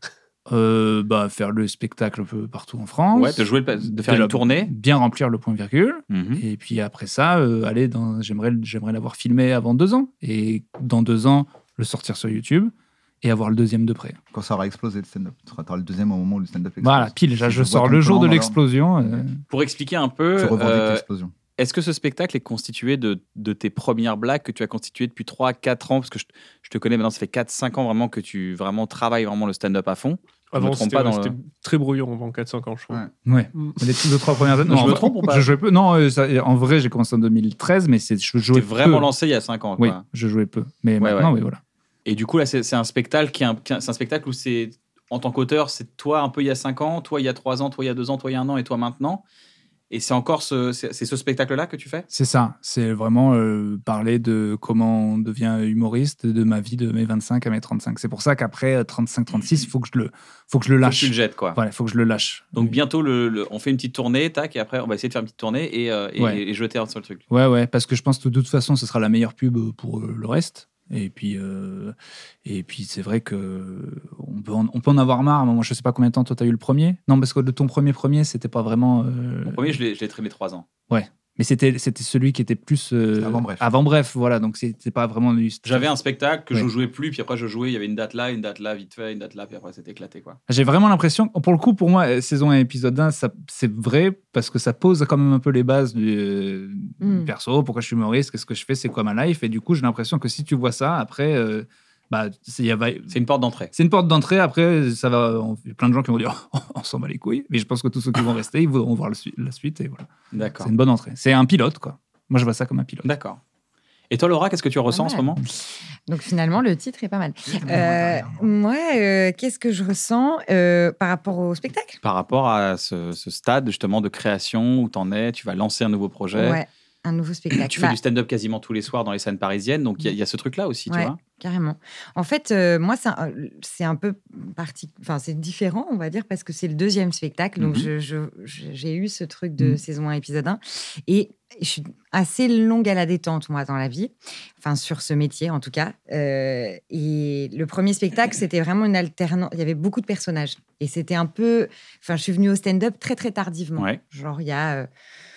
euh, bah, faire le spectacle un peu partout en France. Ouais, de jouer, le- de faire De la- une tournée. Bien remplir le point virgule. Mhm. Et puis après ça, euh, aller dans. J'aimerais, j'aimerais l'avoir filmé avant deux ans. Et dans deux ans, le sortir sur YouTube et avoir le deuxième de près. Quand ça aura explosé le stand-up. Tu seras t'auras le deuxième au moment où le stand-up explose. Voilà, pile. Je, Si je tu vois sors ton le jour plan de dans l'explosion. euh, Pour expliquer un peu, Tu revendiques euh, l'explosion. est-ce que ce spectacle est constitué de, de tes premières blagues que tu as constituées depuis 3-4 ans Parce que je, je te connais maintenant, ça fait 4-5 ans vraiment que tu vraiment travailles vraiment le stand-up à fond. Avant, me trompe c'était pas dans c'était très brouillon avant 4-5 ans, je trouve. Ouais. Ouais. Mm. Les deux, trois premières années. Je Non, me en- trompe ou pas je jouais peu. Non, euh, ça- en vrai, j'ai commencé en 2013, mais c'est, je Tu jouais t'es vraiment peu. lancé il y a 5 ans. Oui, quoi. je jouais peu. Mais Ouais, maintenant, ouais. oui, voilà. Et du coup, là, c'est c'est un spectacle qui est un, qui est un- c'est un spectacle où c'est, en tant qu'auteur, c'est toi un peu il y a 5 ans, toi il y a 3 ans, toi il y a 2 ans, toi il y a 1 an et toi maintenant. Et c'est encore ce, c'est c'est ce spectacle-là que tu fais C'est ça. C'est vraiment euh, parler de comment on devient humoriste, de ma vie de mes 25 à mes 35. C'est pour ça qu'après 35-36, il faut que je le, faut que Ah, je le Faut que Tu lâche. le jettes, quoi. Voilà, il faut que je le lâche. Donc bientôt, le, le- on fait une petite tournée, tac, et après, on va essayer de faire une petite tournée et, euh, et, Ouais. et jeter un seul truc. Ouais, ouais, parce que je pense que de toute façon, ce sera la meilleure pub pour euh, le reste. Et puis, euh, et puis c'est vrai que on peut, en, on peut en avoir marre. Moi, je sais pas combien de temps toi t'as eu le premier. Non, parce que de ton premier premier, c'était pas vraiment. euh, Mon premier, je l'ai je l'ai traîné trois ans. Mais c'était c'était celui qui était plus euh, Avant Bref. Avant bref, voilà. Donc c'était pas vraiment du. J'avais un spectacle que je Ouais. jouais plus, puis après je jouais, il y avait une date là, une date là, vite fait, une date là, puis après c'était éclaté quoi. J'ai vraiment l'impression, pour le coup, pour moi, euh, saison 1, épisode 1, ça- c'est vrai parce que ça pose quand même un peu les bases du, euh, du Mm. perso. Pourquoi je suis humoriste Qu'est-ce que je fais C'est quoi ma life Et du coup, j'ai l'impression que si tu vois ça, après, euh, bah, c'est il y a va- C'est une porte d'entrée. c'est une porte d'entrée. Après, ça va. on- il y a plein de gens qui vont dire, Oh, on s'en bat les couilles. Mais je pense que tous ceux qui vont rester, ils vont voir le sui- la suite. Et voilà. D'accord. C'est une bonne entrée. C'est un pilote, quoi. Moi, je vois ça comme un pilote. D'accord. Et toi Laura, qu'est-ce que tu ressens en mal. ce moment Donc finalement, le titre est pas mal. comment Euh, hein. on moi, euh, qu'est-ce que je ressens euh, par rapport au spectacle Par rapport à ce, ce stade justement de création où t'en es, tu vas lancer un nouveau projet. Ouais, un nouveau spectacle. Tu fais Bah, du stand-up quasiment tous les soirs dans les scènes parisiennes, donc il y a- il y, a ce truc-là aussi, tu Ouais. vois. Carrément. En fait, euh, moi, c'est un- c'est un peu parti. Enfin, c'est différent, on va dire, parce que c'est le deuxième spectacle. Donc, Mhm. je- je- je- j'ai eu ce truc de saison 1, épisode 1. Et je suis assez longue à la détente, moi, dans la vie. Enfin, sur ce métier, en tout cas. Euh, et le premier spectacle, c'était vraiment une alternance. Il y avait beaucoup de personnages. Et c'était un peu. Enfin, je suis venue au stand-up très, très tardivement. Ouais. Genre, il y a. euh,